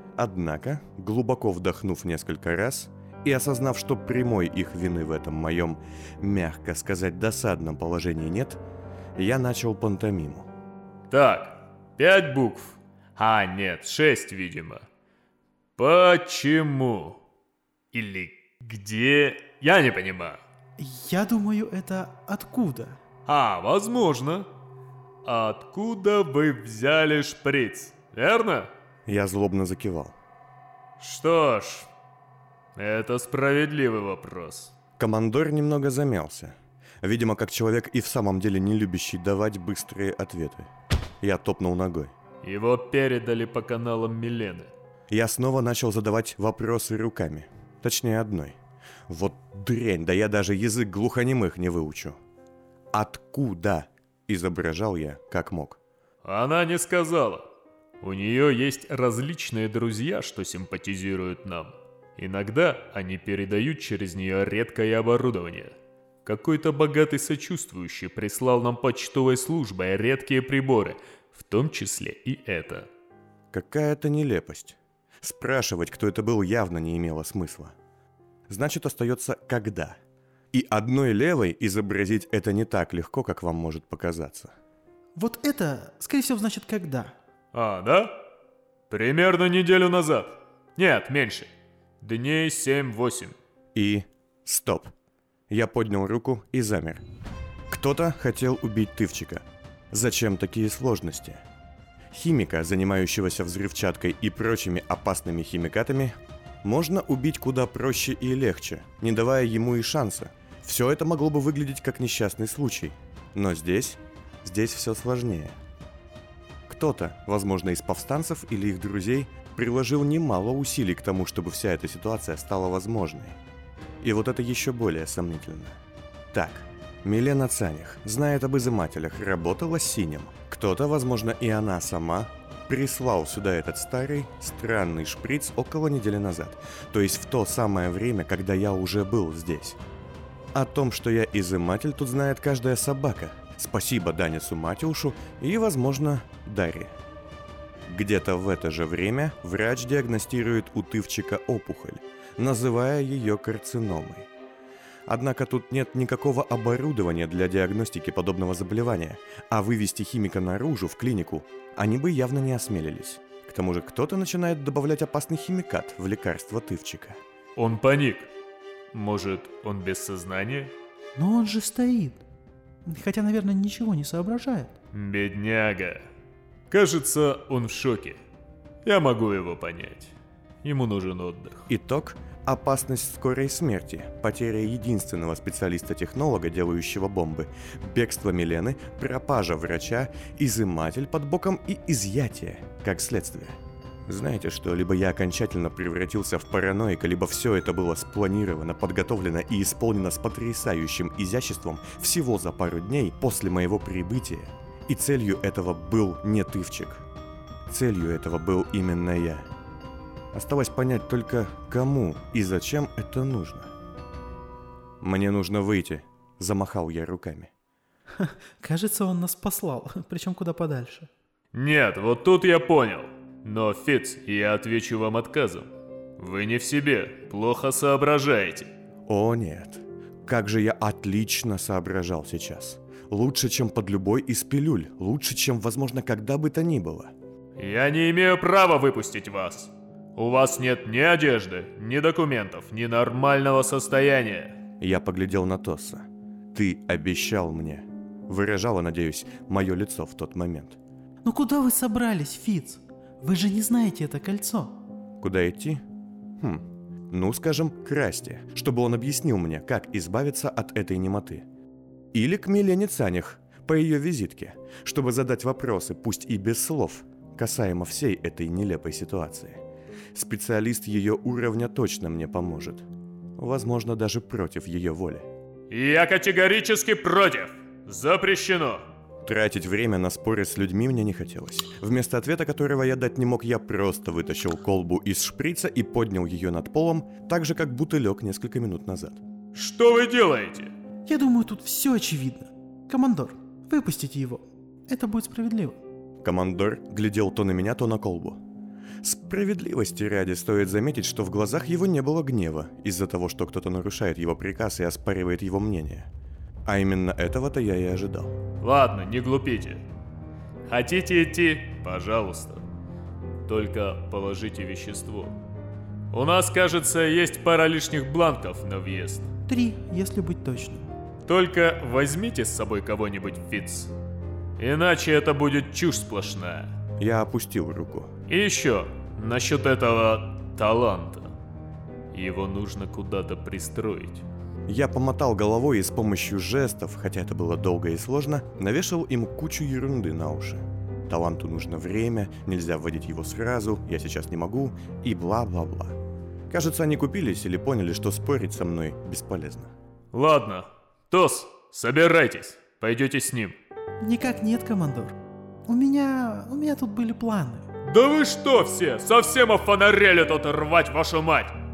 Однако, глубоко вдохнув несколько раз и осознав, что прямой их вины в этом моем, мягко сказать, досадном положении нет, я начал пантомиму. Так, пять букв. А, нет, шесть, видимо. Почему? Или где? Я не понимаю. Я думаю, это откуда? А, возможно. Откуда вы взяли шприц, верно? Я злобно закивал. Что ж, это справедливый вопрос. Командор немного замялся. Видимо, как человек и в самом деле не любящий давать быстрые ответы. Я топнул ногой. Его передали по каналам Милены. Я снова начал задавать вопросы руками. Точнее, одной. Вот дрянь, да я даже язык глухонемых не выучу. «Откуда?» – изображал я, как мог. Она не сказала. У нее есть различные друзья, что симпатизируют нам. Иногда они передают через нее редкое оборудование. Какой-то богатый сочувствующий прислал нам почтовой службой редкие приборы, в том числе и это. Какая-то нелепость. Спрашивать, кто это был, явно не имело смысла. Значит, остается «когда». И одной левой изобразить это не так легко, как вам может показаться. Вот это, скорее всего, значит когда. А, да? Примерно неделю назад. Нет, меньше. Дней 7-8. И... Стоп. Я поднял руку и замер. Кто-то хотел убить Тывчика. Зачем такие сложности? Химика, занимающегося взрывчаткой и прочими опасными химикатами, можно убить куда проще и легче, не давая ему и шанса. Все это могло бы выглядеть как несчастный случай. Но здесь, здесь все сложнее. Кто-то, возможно, из повстанцев или их друзей, приложил немало усилий к тому, чтобы вся эта ситуация стала возможной. И вот это еще более сомнительно. Так, Милена Цаних знает об изымателях, работала с синим. Кто-то, возможно, и она сама, прислал сюда этот старый, странный шприц около недели назад. То есть в то самое время, когда я уже был здесь. О том, что я изыматель, тут знает каждая собака. Спасибо Данису Матюшу и, возможно, Дарье. Где-то в это же время врач диагностирует у тывчика опухоль, называя ее карциномой. Однако тут нет никакого оборудования для диагностики подобного заболевания, а вывести химика наружу, в клинику, они бы явно не осмелились. К тому же кто-то начинает добавлять опасный химикат в лекарство тывчика. Он паник. Может, он без сознания? Но он же стоит. Хотя, наверное, ничего не соображает. Бедняга. Кажется, он в шоке. Я могу его понять. Ему нужен отдых. Итог – опасность скорой смерти, потеря единственного специалиста-технолога, делающего бомбы, бегство Милены, пропажа врача, изыматель под боком и изъятие, как следствие. Знаете что, либо я окончательно превратился в параноика, либо все это было спланировано, подготовлено и исполнено с потрясающим изяществом всего за пару дней после моего прибытия. И целью этого был не тывчик. Целью этого был именно я. Осталось понять только, кому и зачем это нужно. «Мне нужно выйти», — замахал я руками. Кажется, он нас послал, причем куда подальше. Нет, вот тут я понял. Но, Фиц, я отвечу вам отказом. Вы не в себе, плохо соображаете. О нет, как же я отлично соображал сейчас. Лучше, чем под любой из пилюль, лучше, чем, возможно, когда бы то ни было. Я не имею права выпустить вас. У вас нет ни одежды, ни документов, ни нормального состояния. Я поглядел на Тосса. Ты обещал мне. Выражало, надеюсь, мое лицо в тот момент. Ну куда вы собрались, Фиц? Вы же не знаете это кольцо. Куда идти? Хм, ну, скажем, к Расте, чтобы он объяснил мне, как избавиться от этой немоты. Или к Милене Цанях, по ее визитке, чтобы задать вопросы, пусть и без слов, касаемо всей этой нелепой ситуации. Специалист ее уровня точно мне поможет. Возможно, даже против ее воли. Я категорически против. Запрещено. Тратить время на споры с людьми мне не хотелось. Вместо ответа, которого я дать не мог, я просто вытащил колбу из шприца и поднял ее над полом, так же, как бутылек несколько минут назад. Что вы делаете? Я думаю, тут все очевидно. Командор, выпустите его. Это будет справедливо. Командор глядел то на меня, то на колбу. Справедливости ради стоит заметить, что в глазах его не было гнева из-за того, что кто-то нарушает его приказ и оспаривает его мнение. А именно этого-то я и ожидал. Ладно, не глупите. Хотите идти? Пожалуйста. Только положите вещество. У нас, кажется, есть пара лишних бланков на въезд. Три, если быть точным. Только возьмите с собой кого-нибудь, Фитц. Иначе это будет чушь сплошная. Я опустил руку. И еще, насчет этого таланта. Его нужно куда-то пристроить. Я помотал головой и с помощью жестов, хотя это было долго и сложно, навешал им кучу ерунды на уши. Таланту нужно время, нельзя вводить его сразу, я сейчас не могу, и бла-бла-бла. Кажется, они купились или поняли, что спорить со мной бесполезно. Ладно, Тос, собирайтесь, пойдете с ним. Никак нет, командор. У меня... у меня тут были планы. Да вы что все, совсем офонарели тут рвать вашу мать?